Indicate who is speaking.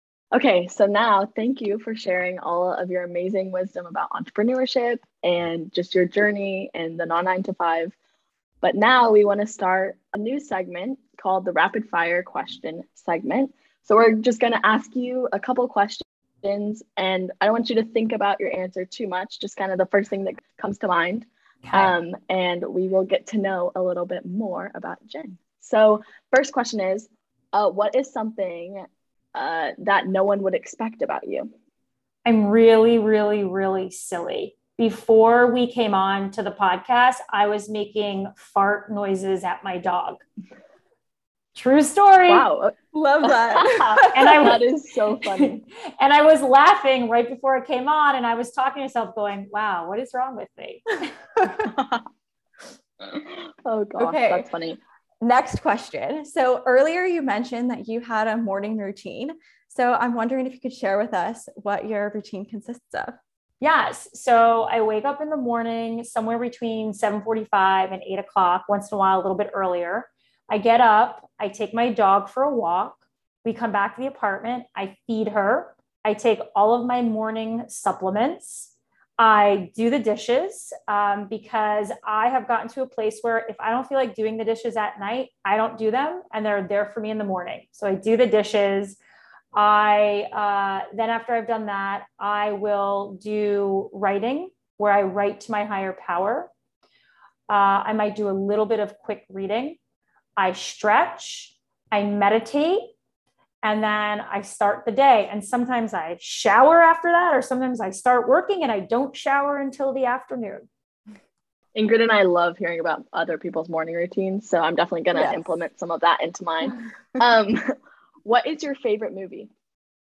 Speaker 1: Okay, so now thank you for sharing all of your amazing wisdom about entrepreneurship and just your journey and the non nine to five but now we want to start a new segment called the rapid fire question segment. So we're just going to ask you a couple questions and I don't want you to think about your answer too much, just kind of the first thing that comes to mind. Okay. Um, and we will get to know a little bit more about Jen. So, first question is uh, What is something uh, that no one would expect about you?
Speaker 2: I'm really, really, really silly before we came on to the podcast, I was making fart noises at my dog. True story.
Speaker 1: Wow.
Speaker 3: Love that.
Speaker 1: and I that is so funny.
Speaker 2: and I was laughing right before it came on and I was talking to myself going, wow, what is wrong with me?
Speaker 1: oh gosh, okay. that's funny.
Speaker 3: Next question. So earlier you mentioned that you had a morning routine. So I'm wondering if you could share with us what your routine consists of.
Speaker 2: Yes. So I wake up in the morning somewhere between 7:45 and 8 o'clock, once in a while, a little bit earlier. I get up, I take my dog for a walk. We come back to the apartment, I feed her, I take all of my morning supplements. I do the dishes um, because I have gotten to a place where if I don't feel like doing the dishes at night, I don't do them and they're there for me in the morning. So I do the dishes. I uh, then after I've done that, I will do writing where I write to my higher power. Uh, I might do a little bit of quick reading. I stretch, I meditate, and then I start the day. And sometimes I shower after that, or sometimes I start working and I don't shower until the afternoon.
Speaker 1: Ingrid and I love hearing about other people's morning routines. So I'm definitely going to yes. implement some of that into mine. Um, what is your favorite movie?